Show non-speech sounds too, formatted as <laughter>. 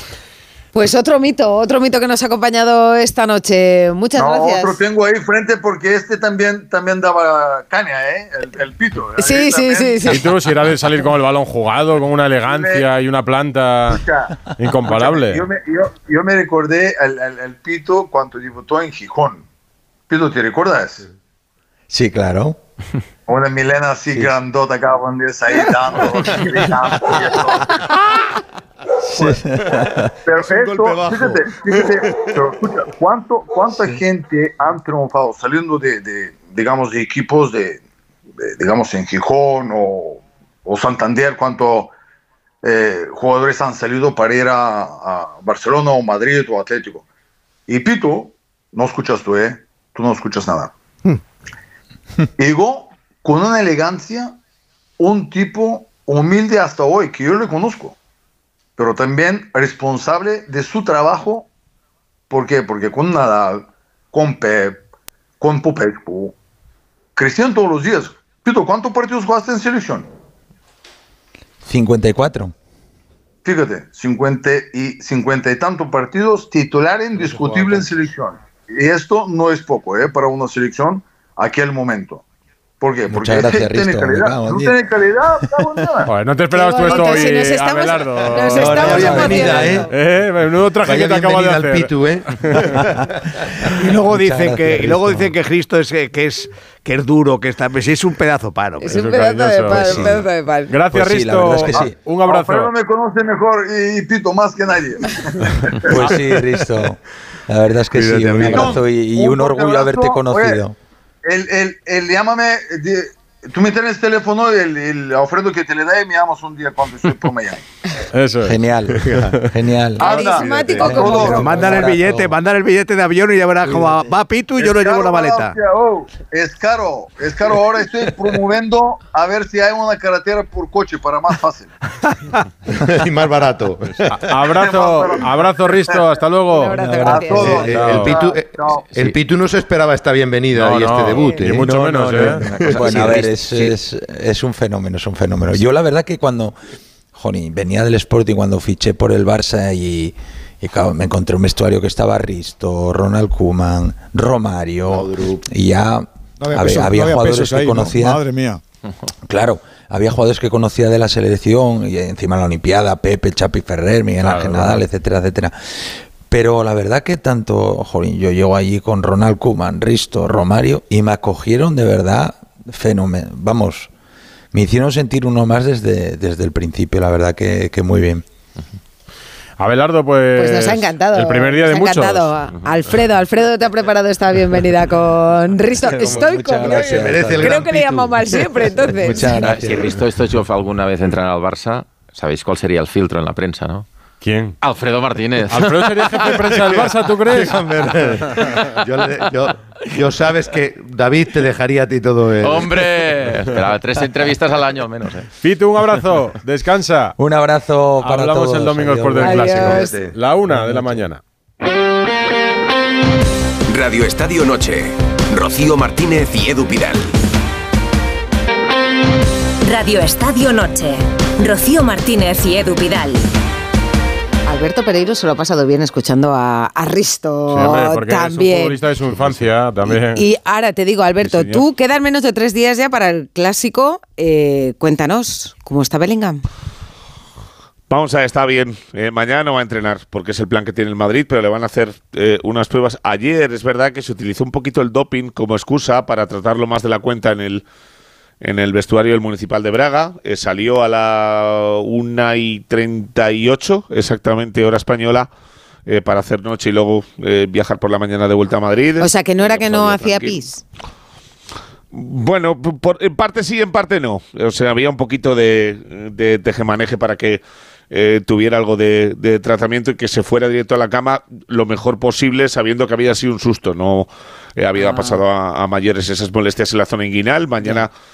Pues otro mito, otro mito que nos ha acompañado esta noche. Muchas No, gracias. otro tengo ahí frente porque este también, también daba caña, ¿eh? El, el pito. Sí, sí, sí, Y tú, si era de salir con el balón jugado, con una elegancia y una planta Escucha, incomparable. Yo me, yo, yo me recordé al, al- al Pito cuando debutó en Gijón. Pito, ¿te recuerdas? Sí, claro. <laughs> Una milena así grandota acá, Dios ahí dando, <laughs> gritando bajo. fíjate, fíjate, pero escucha, ¿cuánto, ¿cuánta gente han triunfado saliendo de, de, digamos, de equipos de, de, digamos, en Gijón o, o Santander, cuánto eh, jugadores han salido para ir a, a Barcelona o Madrid o Atlético? Y Pito, no escuchas tú, ¿eh? Tú no escuchas nada. Llegó con una elegancia, un tipo humilde hasta hoy, que yo le conozco, pero también responsable de su trabajo. ¿Por qué? Porque con Nadal, con Pep, con Popescu, crecían todos los días. Pito, ¿cuántos partidos jugaste en selección? 54. Fíjate, 50 y, 50 y tantos partidos, titular indiscutible en selección. Y esto no es poco, ¿eh? Para una selección aquel momento. ¿Por qué? Porque Muchas gracias, <laughs> Risto, calidad. cago No tiene calidad, cago en nada. Joder, no te esperabas tú esto hoy, si nos eh, estamos- Abelardo. nos estamos Vaya bienvenida, emocionando. ¿eh? Eh, menudo traje Vaya que te acabo de al. Pitu, ¿eh? <laughs> Y luego dicen gracias, que y luego dicen que Cristo es que, que es que es duro, que está, pues es un pedazo paro. Es un pedazo de cariñoso, pan, sí. un pedazo de pan. Gracias, Pues sí, Risto. verdad es que sí. Un Alfredo abrazo. me conoce mejor y, y Pito más que nadie. Pues sí, Risto. La verdad es que sí, un amigo. abrazo y, y un orgullo haberte conocido. Oye, el, el, el llámame, tú me tienes teléfono, el, el Alfredo que te le da y me llamas un día cuando estoy por Miami. <laughs> Eso es. Genial, <laughs> genial. Carismático como Pero mandan el billete, mandan el billete de avión y ya verás cómo va, va Pitu y yo no llevo la maleta. Oh, es caro, es caro. Ahora estoy <laughs> promoviendo a ver si hay una carretera por coche para más fácil. y más barato. A- Abrazo, abrazo, Risto. Hasta luego. Un abrazo, A gracias. todos. Eh, eh, el, Pitu, eh, el Pitu no se esperaba esta bienvenida No, y este no, debut. ni ¿eh? mucho No, menos, no, ¿eh? no. Bueno, a ver, es, sí. es, es un fenómeno, es un fenómeno. Yo la verdad que cuando, joni, venía del Sporting, cuando fiché por el Barça y, y claro, me encontré un vestuario que estaba Risto, Ronald Koeman, Romario, y ya No había, había, peso- había no había jugadores que ahí, ¿no? conocía. Madre mía. <laughs> Claro, había jugadores que conocía de la selección y encima la Olimpiada, Pepe, Chapi Ferrer, Miguel Claro, Ángel claro. Nadal, etcétera, etcétera. Pero la verdad que tanto, jolín, yo llego allí con Ronald Koeman, Risto, Romario y me acogieron de verdad fenómeno. Vamos, me hicieron sentir uno más desde, desde el principio, la verdad que, que muy bien. Abelardo, pues. Pues nos ha encantado. El primer día nos de ha muchos. encantado. Alfredo, Alfredo te ha preparado esta bienvenida con <laughs> Risto. Estoy Muchas con gracias. Merece el Creo que le llamado mal siempre, <laughs> entonces. Muchas Si. Risto Stoichkov alguna vez entrara al Barça, sabéis cuál sería el filtro en la prensa, ¿no? ¿Quién? Alfredo Martínez. Alfredo sería jefe de prensa del Barça, ¿tú crees? yo, le- yo- yo sabes que David te dejaría a ti todo el... ¡Hombre! Esperaba tres entrevistas al año menos, ¿eh? Pitu, un abrazo. Descansa. Un abrazo para Hablamos todos. el domingo después del Adiós. clásico. La una de la mañana. Radio Estadio Noche. Rocío Martínez y Edu Pidal. Radio Estadio Noche. Rocío Martínez y Edu Pidal. Alberto Pereiro se lo ha pasado bien escuchando a, a Risto también. Futbolista de su infancia. Y, ahora te digo, Alberto, tú quedan menos de tres días ya para el clásico. Eh, cuéntanos, ¿cómo está Bellingham? Vamos a está bien. Eh, mañana no va a entrenar porque es el plan que tiene el Madrid, pero le van a hacer eh, unas pruebas. Ayer es verdad que se utilizó un poquito el doping como excusa para tratarlo más de la cuenta en el en el vestuario del Municipal de Braga. Eh, salió a la 1 y 38, exactamente hora española. Eh, para hacer noche y luego eh, viajar por la mañana de vuelta a Madrid. O sea, que no era que no hacía pis. Bueno, por, en parte sí, en parte no. O sea, había un poquito de, de tejemaneje para que tuviera algo de, tratamiento y que se fuera directo a la cama lo mejor posible, sabiendo que había sido un susto. No había ah. pasado a, mayores esas molestias en la zona inguinal. Mañana.